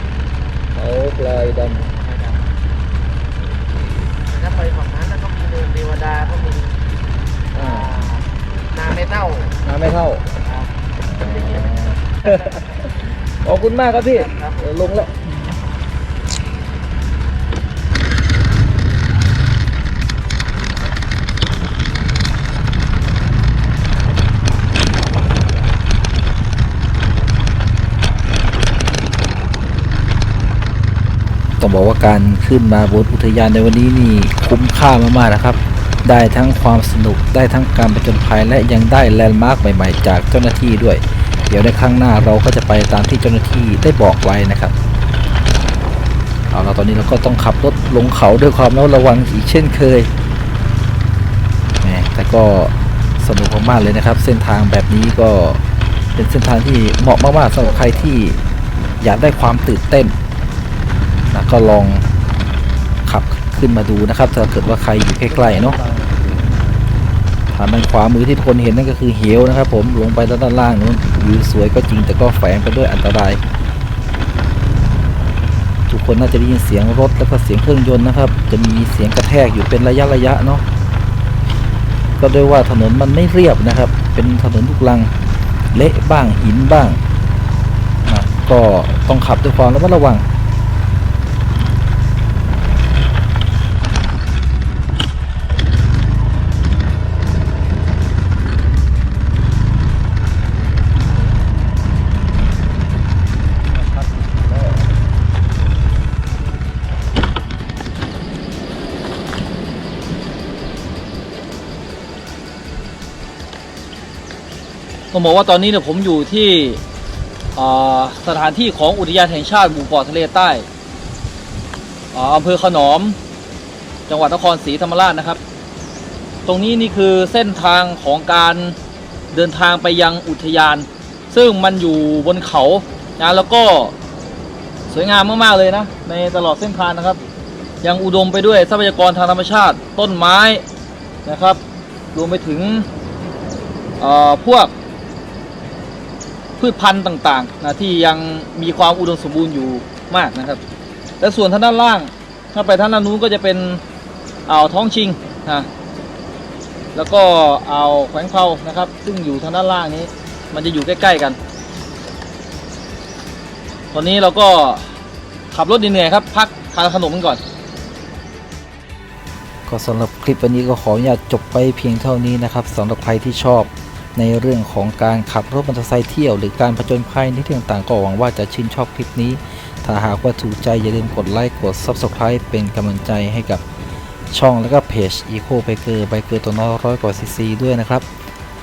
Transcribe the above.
เขาพลายดถ้าไปฝั่งนั้นแล้วก็มีเดินเทวดาก็มีำอ่านาไม่เท่าน้ำไม่เท่าครับ ขอบคุณมากครับพี่ครับเดี๋ยวลงแล้ว บอกว่าการขึ้นมาบนอุทยานในวันนี้นี่คุ้มค่ามากๆนะครับ ได้ทั้งความสนุกได้ทั้งการประจนภัยและยังได้แลนด์มาร์คใหม่ๆ จากเจ้าหน้าที่ด้วย เดี๋ยวในข้งหน้าเราก็จะไปตามที่เจ้าหน้าที่ได้บอกไว้นะครับเอาละตอนนี้เราก็ต้องขับรถลงเขาด้วยความระมัดระวังอีกเช่นเคยแต่ก็สนุกมากๆเลยนะครับ เส้นทางแบบนี้ก็เป็นเส้นทางที่เหมาะมากๆสำหรับใครที่อยากได้ความตื่นเต้น ก็ลองขับขึ้นมาดูนะครับถ้าเกิดว่าใครอยู่ใกล้ๆเนาะทางด้านขวามือที่คนเห็นนั่นก็คือเหวนะครับ ผมลงไปด้านล่างนู้นวิวสวยก็จริงแต่ก็แฝงไปด้วยอันตราย ทุกคนน่าจะได้ยินเสียงรถแล้วก็เสียงเครื่องยนต์นะครับ จะมีเสียงกระแทกอยู่เป็นระยะระยะๆเนาะก็ด้วยว่าถนนมันไม่เรียบนะครับ เป็นถนนลูกลังเละบ้างหินบ้างก็ต้องขับด้วยความระมัดระวัง ต้องบอกว่าตอนนี้เนี่ยผมอยู่ที่สถานที่ของอุทยานแห่งชาติหมู่เกาะทะเลใต้อ่าอำเภอขนอม จังหวัดนครศรีธรรมราชนะครับ ตรงนี้นี่คือเส้นทางของการเดินทางไปยังอุทยาน ซึ่งมันอยู่บนเขานะแล้วก็สวยงามมาก ๆ เลยนะ ในตลอดเส้นทางนะครับ ยังอุดมไปด้วยทรัพยากรทางธรรมชาติต้นไม้นะครับ รวมไปถึงพวก พืชพันธุ์ต่างๆนะที่ยังมีความอุดมสมบูรณ์อยู่มากนะครับ และส่วนทางด้านล่าง ถ้าไปทางด้านนู้นก็จะเป็นอ่าวท้องชิงนะแล้วก็อ่าวแขวงเพานะครับ ซึ่งอยู่ทางด้านล่างนี้ มันจะอยู่ใกล้ ๆ กัน ตอนนี้เราก็ขับรถเหนื่อยครับ พักทานขนมกันก่อน ก็สำหรับคลิปวันนี้ก็ขออนุญาตจบไปเพียงเท่านี้นะครับสำหรับใครที่ชอบ ในเรื่องของการขับรถมอเตอร์ไซค์เที่ยว หรือการผจญภัยในที่ต่างๆก็หวังว่าจะชื่นชอบคลิปนี้ ถ้าหากว่าถูกใจอย่าลืมกดไลค์กด Subscribe เป็นกำลังใจให้กับช่องและก็เพจ Eco Biker Biker ตัวน้อยร้อยกว่าซีซีด้วยนะครับ